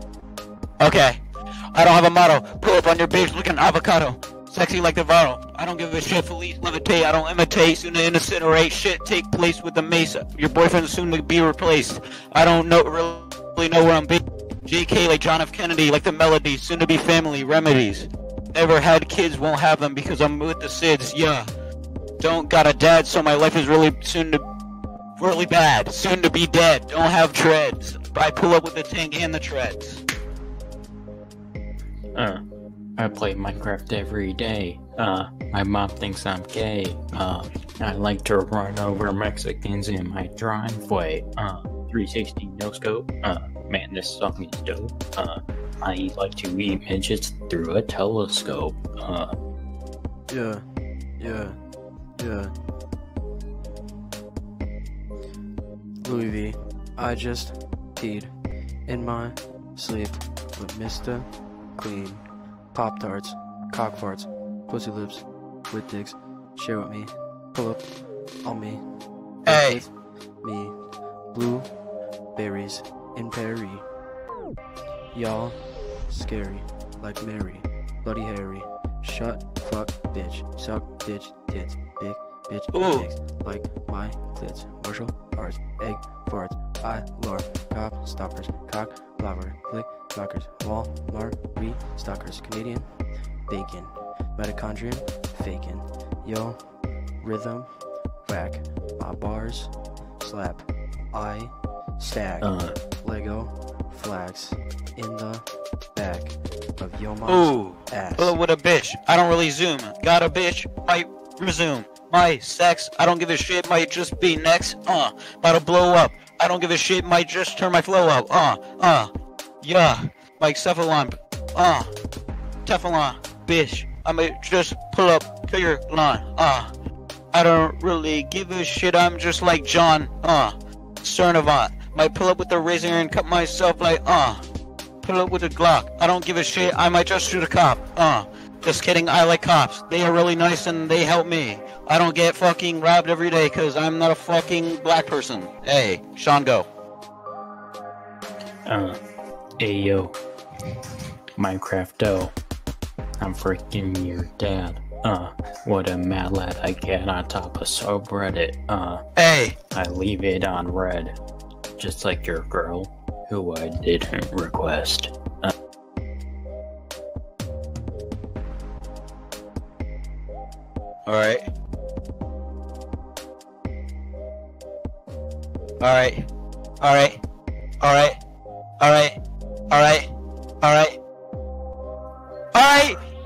Okay. I don't have a motto. Pull up on your bitch looking avocado. Sexy like Navarro. I don't give a shit. Felice levitate. I don't imitate. Soon to incinerate. Shit take place with the mesa. Your boyfriend soon to be replaced. I don't know really know where I'm being. JK like John F. Kennedy, like the melody. Soon to be family remedies. Never had kids, won't have them because I'm with the SIDS. Yeah. Don't got a dad, so my life is really soon to really bad. Soon to be dead. Don't have treads. I pull up with the tank and the treads. Uh, I play Minecraft every day. Uh, my mom thinks I'm gay. Uh, I like to run over Mexicans in my driveway. Uh, 360 no scope. Uh, man, this song is dope. Uh, I like to eat midgets through a telescope. Uh, Yeah, yeah, yeah. Louis V. I just peed in my sleep with Mr. Clean. Pop tarts, cock farts, pussy lips, with dicks. Share with me. Pull up on me. Hey. Me. Blue berries in Perry. Y'all scary like Mary. Bloody Harry. Shut fuck bitch. Suck bitch tits. Big bitch Ooh. dicks like my clits. Martial arts. Egg farts. I lord. Cop stoppers, Cock blocker. Click blockers. Walmart. We stalkers. Canadian. Bacon. Mitochondrion. Faking. Yo. Rhythm. Whack. My bars. Slap. I stack. uh, Lego. Flags. In the back of yo mom's Ooh. ass. Pull up with a bitch. I don't really zoom. Got a bitch. Might resume. My sex. I don't give a shit. Might just be next. Uh. About to blow up. I don't give a shit. Might just turn my flow up. Uh. Uh. Yeah. Like Cephalon. Uh. Teflon. Bitch. I might just pull up to your line. Uh. I don't really give a shit. I'm just like John. Uh. Cernavant. Might pull up with the razor and cut myself like, uh. Pull up with a Glock. I don't give a shit. I might just shoot a cop. Uh. Just kidding. I like cops. They are really nice and they help me. I don't get fucking robbed every day because I'm not a fucking black person. Hey, Sean, go. uh, ayo. Minecrafto. I'm freaking your dad. Uh, what a mad lad I get on top of subreddit. Uh, Hey, I leave it on red. Just like your girl, who I didn't request. Uh, Alright. Alright. Alright. Alright. Alright. Alright. Alright. Alright!